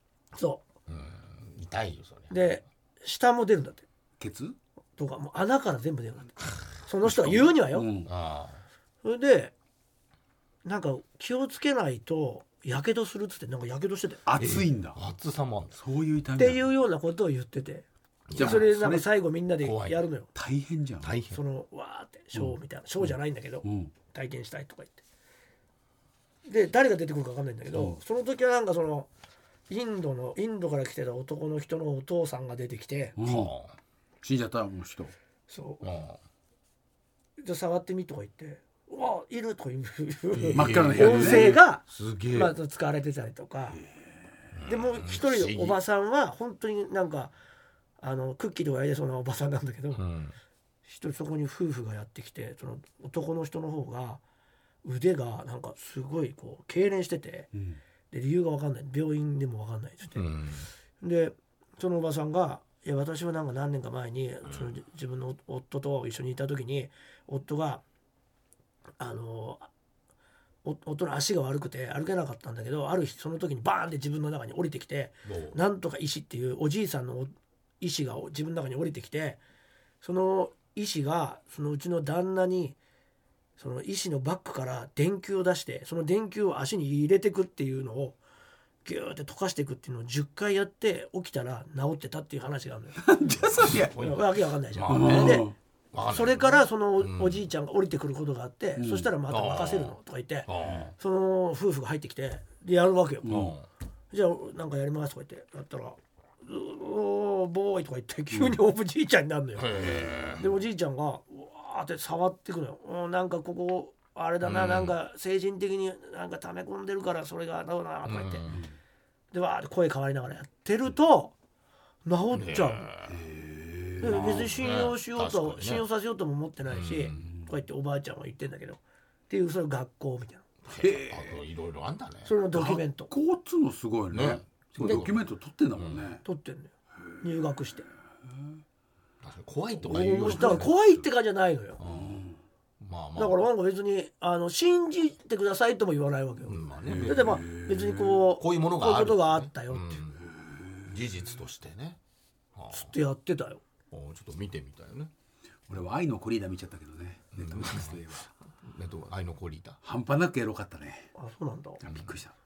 そ痛いよそれうで下も出るんだって。ケツ？とかもう穴から全部出るんだ ってその人が言うにはよ、うん。あそれでなんか気をつけないとやけどするっつってなんかやけどしててっ熱いんだ。あ熱さもあるんですそういう痛みていううようなことを言っててじゃあそれなんそかれ最後みんなで怖いやるのよ大変じゃん。大変そのわーってショーみたいな、ショーじゃないんだけど、うん。体験したいとか言ってで誰が出てくるか分かんないんだけど、うんその時はなんかそのインドのインドから来てた男の人のお父さんが出てきて、うんは死んじゃったもう人。そあうんうじゃあ触ってみとか言って「うわいる」とか言う真っ暗な部屋音で声ね。が、すげえ、まあ、使われてたりとか、でもう一人のおばさんは本当になんかあのクッキーとかやりそうなおばさんなんだけど、うん一人そこに夫婦がやってきてその男の人の方が腕がなんかすごいこう痙攣しててうん。で理由が分かんない病院でも分かんないっつって、うんでそのおばさんが「いや私はなんか何年か前にその自分の夫と一緒にいた時に夫があのお夫の足が悪くて歩けなかったんだけどある日その時にバーンって自分の中に降りてきてなんとか石っていうおじいさんのお石がお自分の中に降りてきてその石がそのうちの旦那にその石のバッグから電球を出してその電球を足に入れてくっていうのをギューって溶かしていくっていうのを10回やって起きたら治ってたっていう話があるじゃあそりゃ。のよわけわかんないじゃん。まあねでうんわかんないそれからそのおおじいちゃんが降りてくることがあって、そしたらまた任せるのとか言ってああその夫婦が入ってきてでやるわけよ。うんじゃあなんかやりますとか言ってやったら「うおーボーイ」とか言って急におじいちゃんになるのよ。へでおじいちゃんがうわーって触ってくのよ。うん、なんかここあれだな、なんか精神的になんか溜め込んでるからそれがどうなとか言って、でわーって声変わりながらやってると治っちゃうの。で別に信用しようと、確かにね信用させようとも思ってないし、こうやっておばあちゃんは言ってんだけどっていうそれ学校みたいなえあといろいろあんだねそれのドキュメントこっつうのすごいねね。そうドキュメント撮ってんだもんね。取ってんのよ入学して。怖いとか言うよ面り白いだから怖いって感じじゃないのよまあまあだからなんか別にあの信じてくださいとも言わないわけよ、まあねだってまあ別にこうこういうものがあるこういうことがあったよって言っうん事実としてねてやってたよああちょっと見てみたいよね俺は愛のコリーダ見ちゃったけどね。ネットフリックスといえばねと愛のコリーダ半端なくエロかったね。あそうなんだびっくりした。